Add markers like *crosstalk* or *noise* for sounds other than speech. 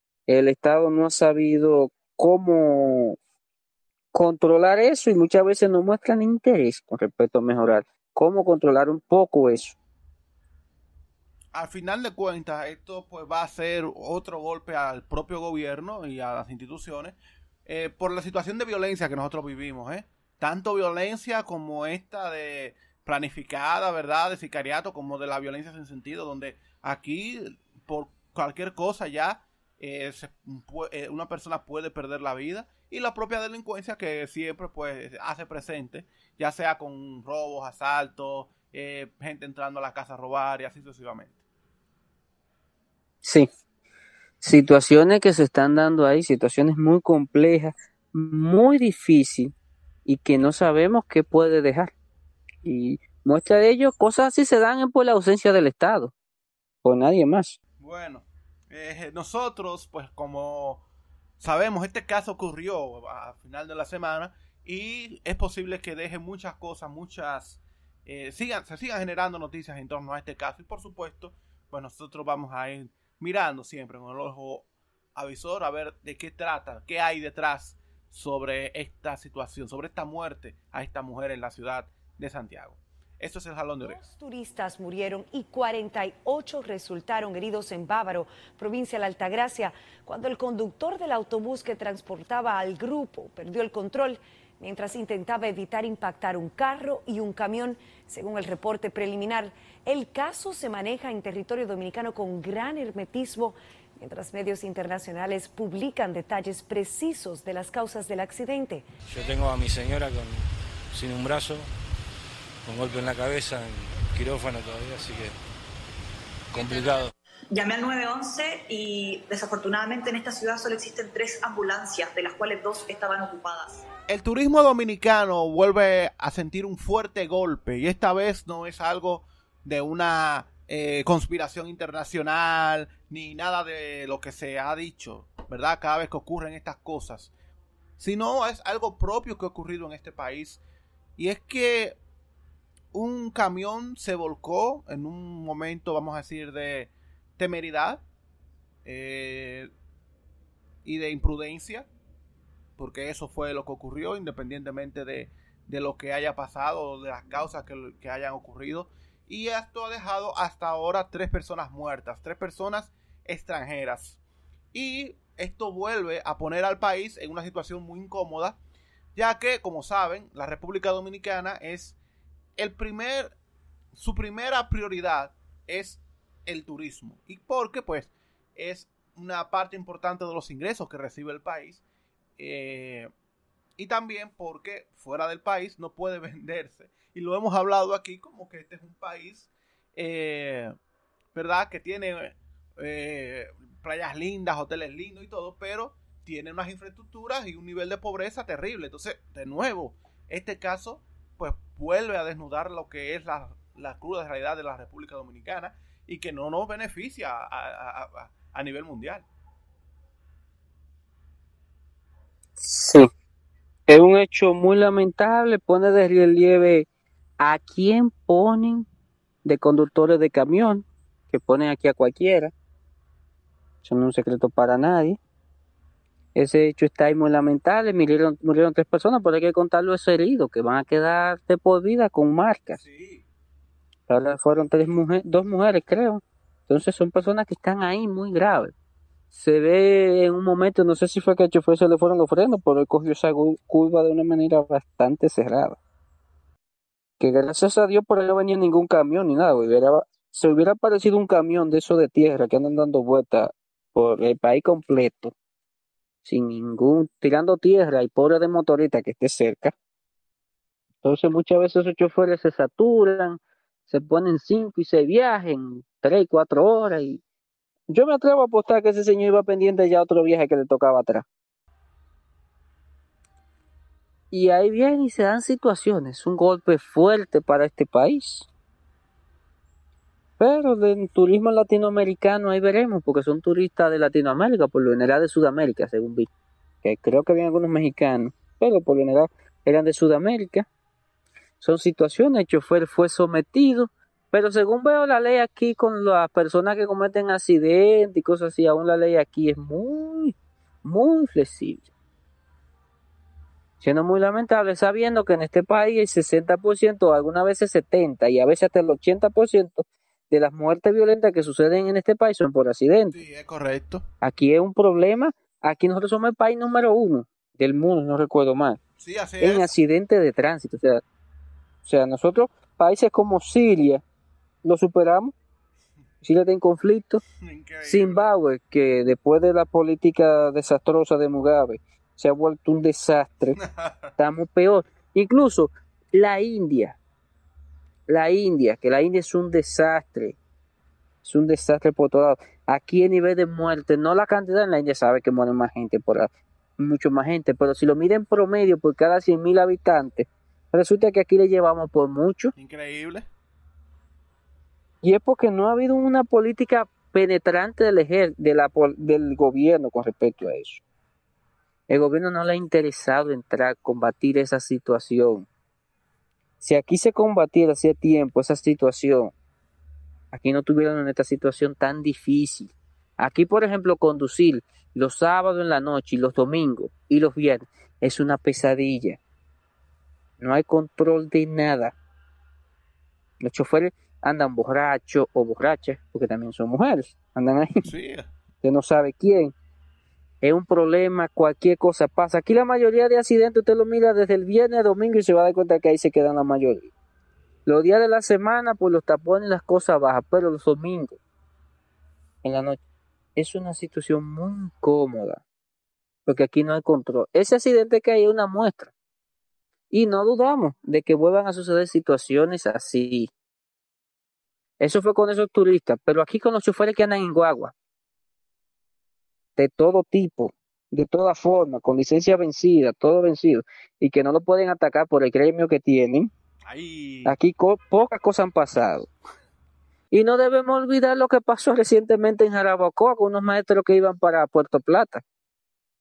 el Estado no ha sabido cómo controlar eso y muchas veces no muestran interés con respecto a mejorar. ¿Cómo controlar un poco eso? Al final de cuentas, esto pues va a ser otro golpe al propio gobierno y a las instituciones eh, por la situación de violencia que nosotros vivimos, ¿eh? Tanto violencia como esta de planificada, ¿verdad? De sicariato, como de la violencia sin sentido, donde aquí por cualquier cosa ya eh, eh, una persona puede perder la vida y la propia delincuencia que siempre pues hace presente, ya sea con robos, asaltos, eh, gente entrando a la casa a robar y así sucesivamente. Sí, situaciones que se están dando ahí, situaciones muy complejas, muy difíciles y que no sabemos qué puede dejar. Y muestra de ello, cosas así se dan por la ausencia del Estado, por nadie más. Bueno, eh, nosotros, pues como sabemos, este caso ocurrió a final de la semana y es posible que deje muchas cosas, muchas, eh, sigan, se sigan generando noticias en torno a este caso y por supuesto, pues nosotros vamos a ir mirando siempre con el ojo avisor a ver de qué trata, qué hay detrás sobre esta situación, sobre esta muerte a esta mujer en la ciudad de Santiago. Esto es el Jalón de Orejas. Dos turistas murieron y 48 resultaron heridos en Bávaro, provincia de la Altagracia, cuando el conductor del autobús que transportaba al grupo perdió el control mientras intentaba evitar impactar un carro y un camión. Según el reporte preliminar, el caso se maneja en territorio dominicano con gran hermetismo, mientras medios internacionales publican detalles precisos de las causas del accidente. Yo tengo a mi señora con, sin un brazo, con golpe en la cabeza, en quirófano todavía, así que complicado. Llamé al 911 y desafortunadamente en esta ciudad solo existen tres ambulancias, de las cuales dos estaban ocupadas. El turismo dominicano vuelve a sentir un fuerte golpe y esta vez no es algo de una eh, conspiración internacional ni nada de lo que se ha dicho ¿verdad? Cada vez que ocurren estas cosas, sino es algo propio que ha ocurrido en este país. Y es que un camión se volcó en un momento, vamos a decir, de temeridad eh, y de imprudencia, porque eso fue lo que ocurrió, independientemente de, lo que haya pasado o de las causas que, que hayan ocurrido. Y esto ha dejado hasta ahora tres personas muertas, tres personas extranjeras. Y esto vuelve a poner al país en una situación muy incómoda, ya que, como saben, la República Dominicana es el primer, su primera prioridad es el turismo. Y porque, pues, es una parte importante de los ingresos que recibe el país. Eh, y también porque fuera del país no puede *laughs* venderse. Y lo hemos hablado aquí como que este es un país, eh, ¿verdad? Que tiene eh, playas lindas, hoteles lindos y todo, pero tiene unas infraestructuras y un nivel de pobreza terrible. Entonces, de nuevo, este caso pues vuelve a desnudar lo que es la, la cruda realidad de la República Dominicana y que no nos beneficia a, nivel mundial. Sí, es un hecho muy lamentable, pone de relieve a quién ponen de conductores de camión, que ponen aquí a cualquiera. Eso no es un secreto para nadie. Ese hecho está ahí muy lamentable. Murieron, murieron tres personas, pero hay que contar los heridos que van a quedar de por vida con marcas. Sí. Ahora fueron tres mujeres, dos mujeres, creo. Entonces son personas que están ahí muy graves. Se ve en un momento, no sé si fue que el chofer se le fueron los frenos, pero él cogió esa curva de una manera bastante cerrada. Que gracias a Dios por ahí no venía ningún camión ni nada. se hubiera aparecido un camión de eso de tierra que andan dando vueltas por el país completo, sin ningún, tirando tierra y pobre de motorista que esté cerca. Entonces muchas veces esos choferes se saturan, se ponen cinco y se viajen tres, cuatro horas y yo me atrevo a apostar que ese señor iba pendiente ya otro viaje que le tocaba atrás. Y ahí viene y se dan situaciones, un golpe fuerte para este país. Pero del turismo latinoamericano ahí veremos, porque son turistas de Latinoamérica, por lo general de Sudamérica, según vi. Que creo que había algunos mexicanos, pero por lo general eran de Sudamérica. Son situaciones, el chofer fue sometido, pero según veo la ley aquí con las personas que cometen accidentes y cosas así, aún la ley aquí es muy, muy flexible. Siendo muy lamentable, sabiendo que en este país el 60%, algunas veces 70% y a veces hasta el 80% de las muertes violentas que suceden en este país son por accidentes. Sí, es correcto. Aquí es un problema. Aquí nosotros somos el país número uno del mundo, no recuerdo mal. Sí, así en accidentes de tránsito. O sea, o sea, nosotros, países como Siria, lo superamos. Siria está en conflicto. Zimbabue, que después de la política desastrosa de Mugabe, se ha vuelto un desastre. *laughs* Estamos peor. Incluso la India, la India, que la India es un desastre. Es un desastre por todo lado. Aquí a nivel de muerte, no la cantidad en la India sabe que muere más gente por mucho más gente, pero si lo miden promedio por cada 100.000 habitantes, resulta que aquí le llevamos por mucho. Increíble. Y es porque no ha habido una política penetrante del, de la, del gobierno con respecto a eso. El gobierno no le ha interesado entrar, combatir esa situación. Si aquí se combatiera hace tiempo esa situación, aquí no tuvieran esta situación tan difícil. Aquí, por ejemplo, conducir los sábados en la noche y los domingos y los viernes es una pesadilla. No hay control de nada. Los choferes andan borrachos o borrachas, porque también son mujeres, andan ahí. Sí. Usted no sabe quién es un problema, cualquier cosa pasa. Aquí la mayoría de accidentes usted lo mira desde el viernes a domingo y se va a dar cuenta que ahí se quedan la mayoría. Los días de la semana, pues los tapones y las cosas bajas, pero los domingos, en la noche, es una situación muy cómoda, porque aquí no hay control. Ese accidente que hay es una muestra. Y no dudamos de que vuelvan a suceder situaciones así. Eso fue con esos turistas, pero aquí con los choferes que andan en guagua, de todo tipo, de toda forma, con licencia vencida, todo vencido, y que no lo pueden atacar por el gremio que tienen, aquí pocas cosas han pasado. Y no debemos olvidar lo que pasó recientemente en Jarabacoa con unos maestros que iban para Puerto Plata.